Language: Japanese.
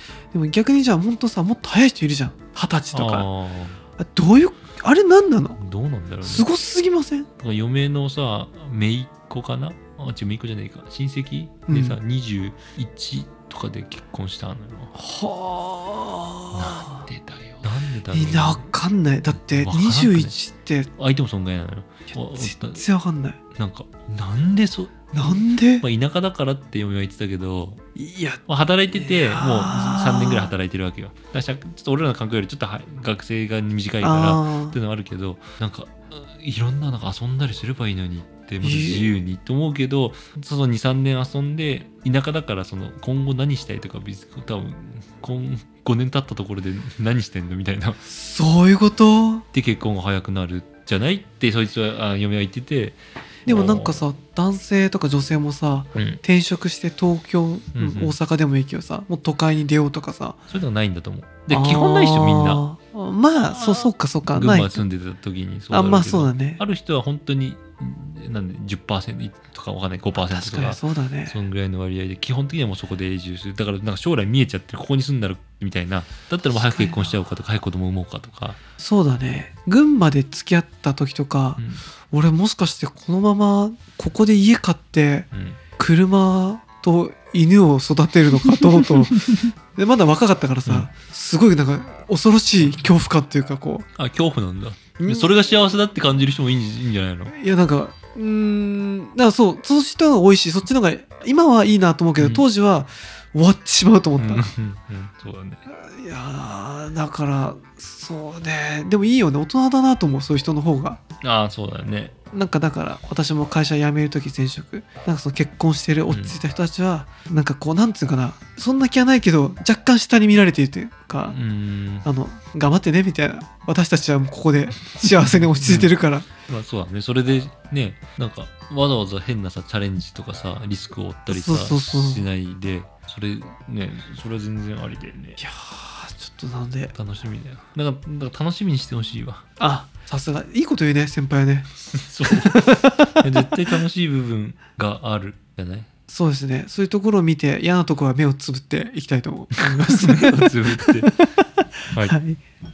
でも逆にじゃあ本当さもっと早い人いるじゃん二十歳とかああどういうあれ何なのーどうなんだろうねすごすぎませんなんか嫁のさ姪っ子かなあ違う姪っ子じゃないか親戚でさ、う21とかで結婚したのよなんはあでだよなんでだろいやわうかんないだってわからんくね21って相手も損害なのよお全然わかんないなんかなんでそ、なんでまあ、田舎だからって嫁は言ってたけど、いやまあ、働いていてやもうー3年ぐらい働いてるわけよだからしゃちょっと俺らの感覚よりちょっとは学生が短いからあっていうのはあるけどなんかうんいろんななんか遊んだりすればいいのにってもっと自由にと思うけど、その23年遊んで田舎だからその今後何したいとか別に多分今5年経ったところで何してんのみたいなーそういうことで結婚が早くなるじゃないってそいつはあ嫁は言ってて、でもなんかさ男性とか女性もさうん、転職して東京、うん大阪でもいいけどさもう都会に出ようとかさそういうのはないんだと思うで基本ないでしょみんなあーまあそうそうかそうか群ない馬住んでた時にそうあだろうけどまあそうだねある人は本当にうんなんで10%とかわかんない5%とか確かにそうだねそんぐらいの割合で基本的にはもうそこで永住するだからなんか将来見えちゃってるここに住んだらみたいなだったらもう早く結婚しちゃおうかとか早く子供産もうかとか、そうだね群馬で付き合った時とかう、ん俺もしかしてこのままここで家買ってうん車と犬を育てるのかと思う とでまだ若かったからさ、うんすごいなんか恐ろしい恐怖感というかこあ恐怖なんだ、う、それが幸せだって感じる人もいいんじいいんじゃないのいやなんかうーんだからそうそうしたのが多いしそっちの方が今はいいなと思うけど、うん当時は終わってしまうと思うんった、うんうんそうだねいやーだからそうねでもいいよね大人だなと思うそういう人の方がああそうだねなんかだから私も会社辞める時前職なんかその結婚してる落ち着いた人たちは、なんかこうなんつうのかなそんな気はないけど若干下に見られているといううか、んあの頑張ってねみたいな私たちはもうここで幸せに落ち着いてるから、まあそうだねそれでねなんかわざわざ変なさチャレンジとかさリスクを負ったりさそうそうそうしないでそれねそれは全然ありだよねいやーちょっとなんで楽しみだよなんかなんか楽しみにしてほしいわ あさすがいいこと言うね先輩はねそう絶対楽しい部分があるじゃない そうですねそういうところを見て嫌なところは目をつぶっていきたいと思いま すそれをつぶってはいはい。